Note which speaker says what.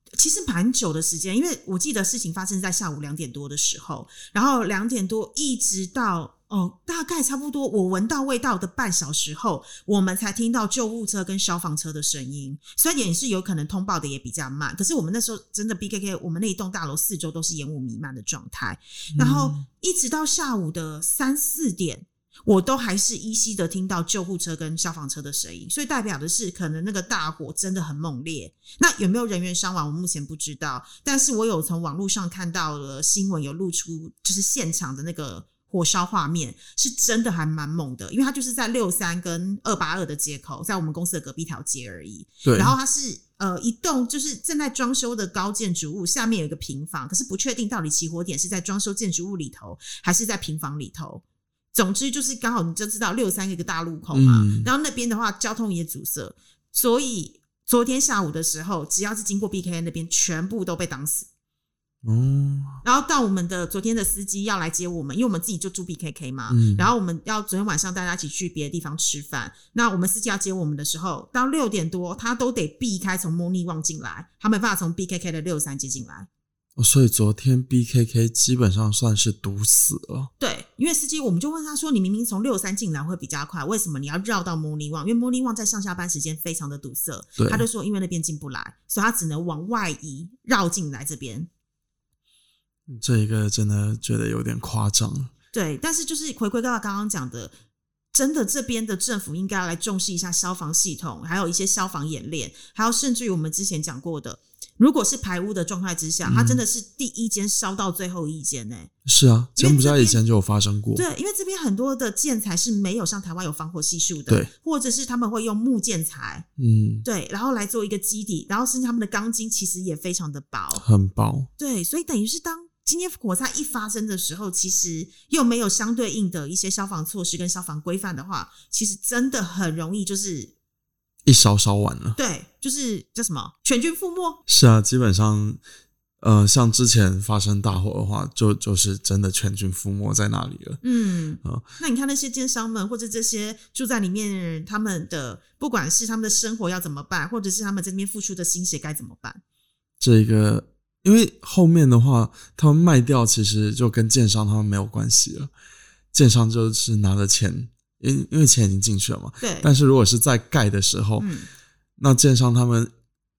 Speaker 1: 其实蛮久的时间，因为我记得事情发生在下午两点多的时候，然后两点多一直到哦，大概差不多我闻到味道的半小时后，我们才听到救护车跟消防车的声音。虽然也是有可能通报的也比较慢，可是我们那时候真的 BKK，我们那一栋大楼四周都是烟雾弥漫的状态。嗯然后
Speaker 2: 嗯
Speaker 1: 一直到下午的三四点，我都还是依稀的听到救护车跟消防车的声音，所以代表的是可能那个大火真的很猛烈。那有没有人员伤亡，我目前不知道，但是我有从网络上看到了新闻，有露出就是现场的那个。火烧画面是真的还蛮猛的，因为它就是在六三跟二八二的街口，在我们公司的隔壁条街而已。
Speaker 2: 对，
Speaker 1: 然后它是呃一栋就是正在装修的高建筑物，下面有一个平房，可是不确定到底起火点是在装修建筑物里头还是在平房里头。总之就是刚好你就知道六三一个大路口嘛，
Speaker 2: 嗯
Speaker 1: 然后那边的话交通也阻塞，所以昨天下午的时候，只要是经过 BKN 那边，全部都被挡死。
Speaker 2: 嗯，
Speaker 1: 然后到我们的昨天的司机要来接我们，因为我们自己就住 BKK 嘛，
Speaker 2: 嗯
Speaker 1: 然后我们要昨天晚上大家一起去别的地方吃饭。那我们司机要接我们的时候，到六点多他都得避开从莫尼旺进来，他没办法从 BKK 的六三接进来。
Speaker 2: 哦所以昨天 BKK 基本上算是堵死了。
Speaker 1: 对，因为司机我们就问他说：“你明明从六三进来会比较快，为什么你要绕到莫尼旺？因为莫尼旺在上下班时间非常的堵塞。”
Speaker 2: 对
Speaker 1: 他就说：“因为那边进不来，所以他只能往外移，绕进来这边。”
Speaker 2: 这一个真的觉得有点夸张了。
Speaker 1: 对，但是就是回归到刚刚讲的，真的这边的政府应该来重视一下消防系统，还有一些消防演练，还有甚至于我们之前讲过的，如果是排污的状态之下，它真的是第一间烧到最后一间呢、
Speaker 2: 是啊，
Speaker 1: 因为
Speaker 2: 柬埔寨
Speaker 1: 这边
Speaker 2: 以前就有发生过。
Speaker 1: 对，因为这边很多的建材是没有像台湾有防火系数的，
Speaker 2: 对，
Speaker 1: 或者是他们会用木建材，
Speaker 2: 嗯，
Speaker 1: 对，然后来做一个基底，然后甚至他们的钢筋其实也非常的薄，
Speaker 2: 很薄。
Speaker 1: 对，所以等于是当今天火灾一发生的时候，其实又没有相对应的一些消防措施跟消防规范的话，其实真的很容易就是
Speaker 2: 一烧烧完了。
Speaker 1: 对，就是叫什么全军覆没。
Speaker 2: 是啊，基本上，呃，像之前发生大火的话，就就是真的全军覆没在那里了。
Speaker 1: 嗯
Speaker 2: 啊，
Speaker 1: 那你看那些奸商们，或者这些住在里面的人，他们的不管是他们的生活要怎么办，或者是他们这边付出的心血该怎么办？
Speaker 2: 这个，因为后面的话，他们卖掉其实就跟建商他们没有关系了，建商就是拿着钱，因因为钱已经进去了嘛。
Speaker 1: 对，
Speaker 2: 但是如果是在盖的时候，
Speaker 1: 嗯，
Speaker 2: 那建商他们，